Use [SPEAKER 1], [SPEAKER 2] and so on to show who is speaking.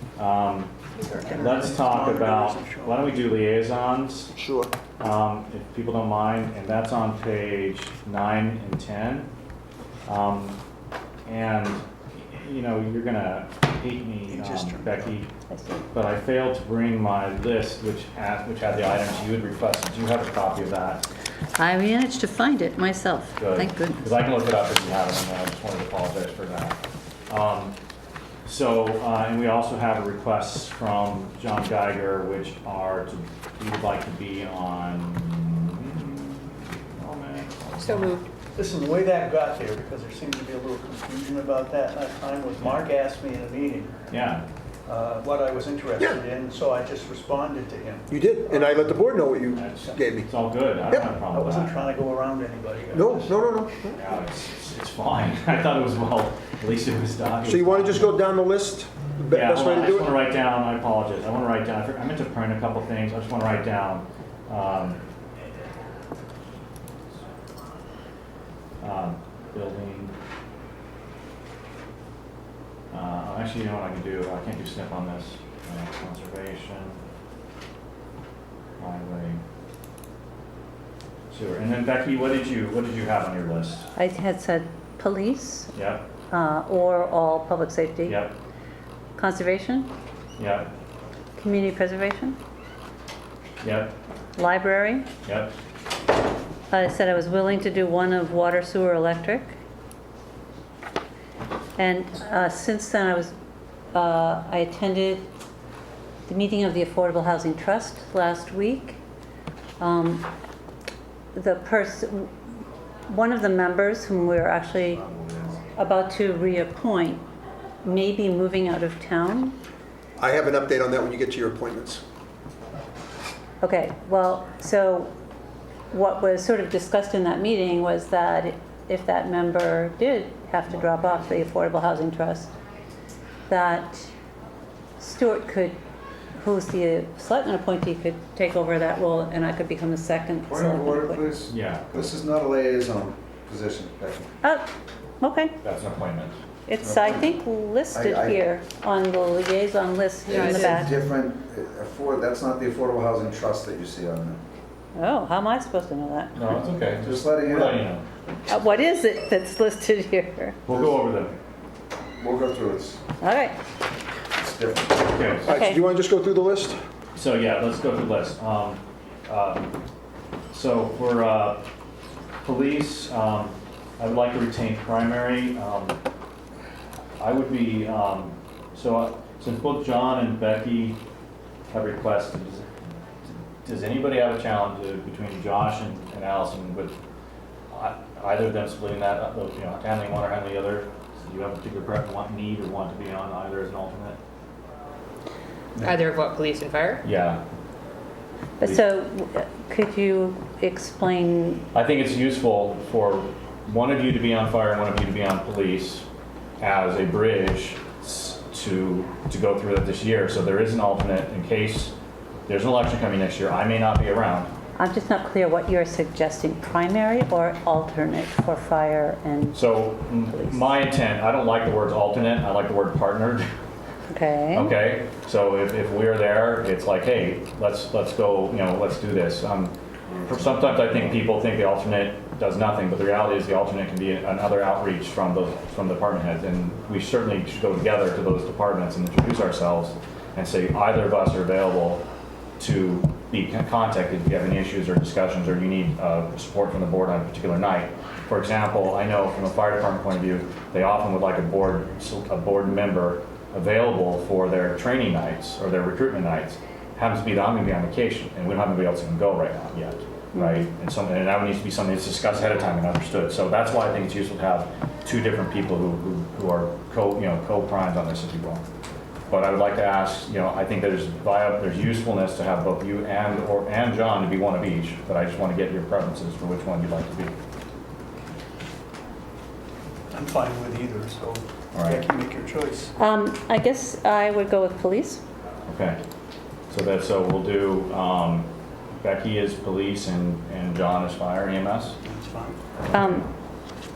[SPEAKER 1] Um, Let's talk about, why don't we do liaisons,
[SPEAKER 2] Sure.
[SPEAKER 1] um, if people don't mind, and that's on page nine and 10. Um, And, you know, you're gonna hate me,
[SPEAKER 2] You just
[SPEAKER 1] um,
[SPEAKER 2] turned it
[SPEAKER 1] Becky,
[SPEAKER 3] I see.
[SPEAKER 1] but I failed to bring my list, which had, which had the items you had requested. Do you have a copy of that?
[SPEAKER 3] I managed to find it myself, thank
[SPEAKER 1] Because
[SPEAKER 3] goodness.
[SPEAKER 1] I can look it up if you have it, and I just wanted to apologize for that. Um, So, uh, and we also have requests from John Geiger, which are, to- he would like to be on, oh, man.
[SPEAKER 4] So moved.
[SPEAKER 2] Listen, the way that got there, because there seemed to be a little confusion about that last time, was Mark asked me in a meeting
[SPEAKER 1] Yeah,
[SPEAKER 2] uh, what I was interested in, so I just responded to him.
[SPEAKER 5] You did, and I let the board know what you
[SPEAKER 1] that's,
[SPEAKER 5] gave me.
[SPEAKER 1] it's all good, I don't have a
[SPEAKER 2] I
[SPEAKER 1] problem with
[SPEAKER 2] wasn't
[SPEAKER 1] that.
[SPEAKER 2] trying to go around anybody. I
[SPEAKER 5] No,
[SPEAKER 2] was-
[SPEAKER 5] no, no, no.
[SPEAKER 1] Yeah, it's, it's- it's fine, I thought it was well, at least it was done.
[SPEAKER 5] So you want to just go down the list? The be-
[SPEAKER 1] Yeah,
[SPEAKER 5] Best
[SPEAKER 1] hold
[SPEAKER 5] way
[SPEAKER 1] on,
[SPEAKER 5] to
[SPEAKER 1] I just
[SPEAKER 5] do
[SPEAKER 1] want to
[SPEAKER 5] it?
[SPEAKER 1] write down, I apologize, I want to write down, I for- I meant to print a couple things, I just want to write down. um, um, Building. Uh, Actually, you know what I can do, I can't do SNP on this, Uh, conservation, highway, sewer. And then Becky, what did you, what did you have on your list?
[SPEAKER 3] I had said police
[SPEAKER 1] Yep,
[SPEAKER 3] uh, or all public safety.
[SPEAKER 1] yep,
[SPEAKER 3] Conservation,
[SPEAKER 1] yep,
[SPEAKER 3] community preservation,
[SPEAKER 1] yep,
[SPEAKER 3] library.
[SPEAKER 1] yep,
[SPEAKER 3] I said I was willing to do one of water, sewer, electric. And uh, since then, I was, uh, I attended the meeting of the Affordable Housing Trust last week. Um, The person, one of the members whom we're actually about to reappoint may be moving out of town.
[SPEAKER 5] I have an update on that when you get to your appointments.
[SPEAKER 3] Okay, well, so what was sort of discussed in that meeting was that if that member did have to drop off the Affordable Housing Trust, that Stuart could, who's the selectman appointee, could take over that role, and I could become the second
[SPEAKER 6] Point of
[SPEAKER 3] selectman
[SPEAKER 6] order,
[SPEAKER 3] appointee.
[SPEAKER 6] please.
[SPEAKER 1] yeah,
[SPEAKER 6] This is not a liaison position, Becky.
[SPEAKER 3] Oh, okay,
[SPEAKER 1] that's an appointment.
[SPEAKER 3] it's, I think, listed
[SPEAKER 6] I- I-
[SPEAKER 3] here on the liaison list
[SPEAKER 4] Yeah,
[SPEAKER 3] in
[SPEAKER 4] it
[SPEAKER 3] the
[SPEAKER 4] is.
[SPEAKER 3] back.
[SPEAKER 6] Different, uh, afford, that's not the Affordable Housing Trust that you see on
[SPEAKER 3] Oh, how am I supposed to know that?
[SPEAKER 1] No, it's okay.
[SPEAKER 6] there. Just letting you
[SPEAKER 1] We'll let you
[SPEAKER 6] know.
[SPEAKER 1] know.
[SPEAKER 3] Uh, What is it that's listed here?
[SPEAKER 1] We'll go over them.
[SPEAKER 6] We'll go through it.
[SPEAKER 3] All right,
[SPEAKER 6] It's different.
[SPEAKER 1] Okay,
[SPEAKER 5] All right, so
[SPEAKER 3] Okay.
[SPEAKER 5] do you want to just go through the list?
[SPEAKER 1] so yeah, let's go through the list. Um, uh, So for uh, police, um, I would like to retain primary. Um, I would be, um, so uh, since both John and Becky have requested, does- does anybody have a challenge uh, between Josh and and Allison with I- either of them splitting that up, you know, handling one or handling the other? Do you have a particular pref- want, need or want to be on either as an alternate?
[SPEAKER 4] Either of what, police and fire?
[SPEAKER 1] Yeah,
[SPEAKER 3] But so, uh, could you explain
[SPEAKER 1] I think it's useful for one of you to be on fire and one of you to be on police as a bridge s- to, to go through it this year. So there is an alternate in case there's an election coming next year. I may not be around.
[SPEAKER 3] I'm just not clear what you're suggesting, primary or alternate for fire and,
[SPEAKER 1] So m- my intent, I don't like the words alternate, I like the word partnered.
[SPEAKER 3] okay?
[SPEAKER 1] Okay, so if, if we're there, it's like, hey, let's, let's go, you know, let's do this. Um, for- Sometimes I think people think the alternate does nothing, but the reality is the alternate can be another outreach from those, from the department heads. And we certainly should go together to those departments and introduce ourselves and say either of us are available to be con- contacted if you have any issues or discussions or you need uh, support from the board on a particular night. For example, I know from a fire department point of view, they often would like a board, a board member available for their training nights or their recruitment nights. Happens to be that I'm going to be on vacation and we don't have anybody else who can go right now yet, right? And some, and that would need to be something that's discussed ahead of time and understood. So that's why I think it's useful to have two different people who, who- who are co, you know, co-primed on this, if you will. But I would like to ask, you know, I think there's via, there's usefulness to have both you and, or, and John to be one of each, but I just want to get your preferences for which one you'd like to be.
[SPEAKER 2] I'm fine with either, so
[SPEAKER 1] All right.
[SPEAKER 2] Becky, make your choice.
[SPEAKER 3] Um, I guess I would go with police.
[SPEAKER 1] Okay. So that, so we'll do, um, Becky is police and, and John is fire E EMS?
[SPEAKER 2] That's fine.
[SPEAKER 3] Um,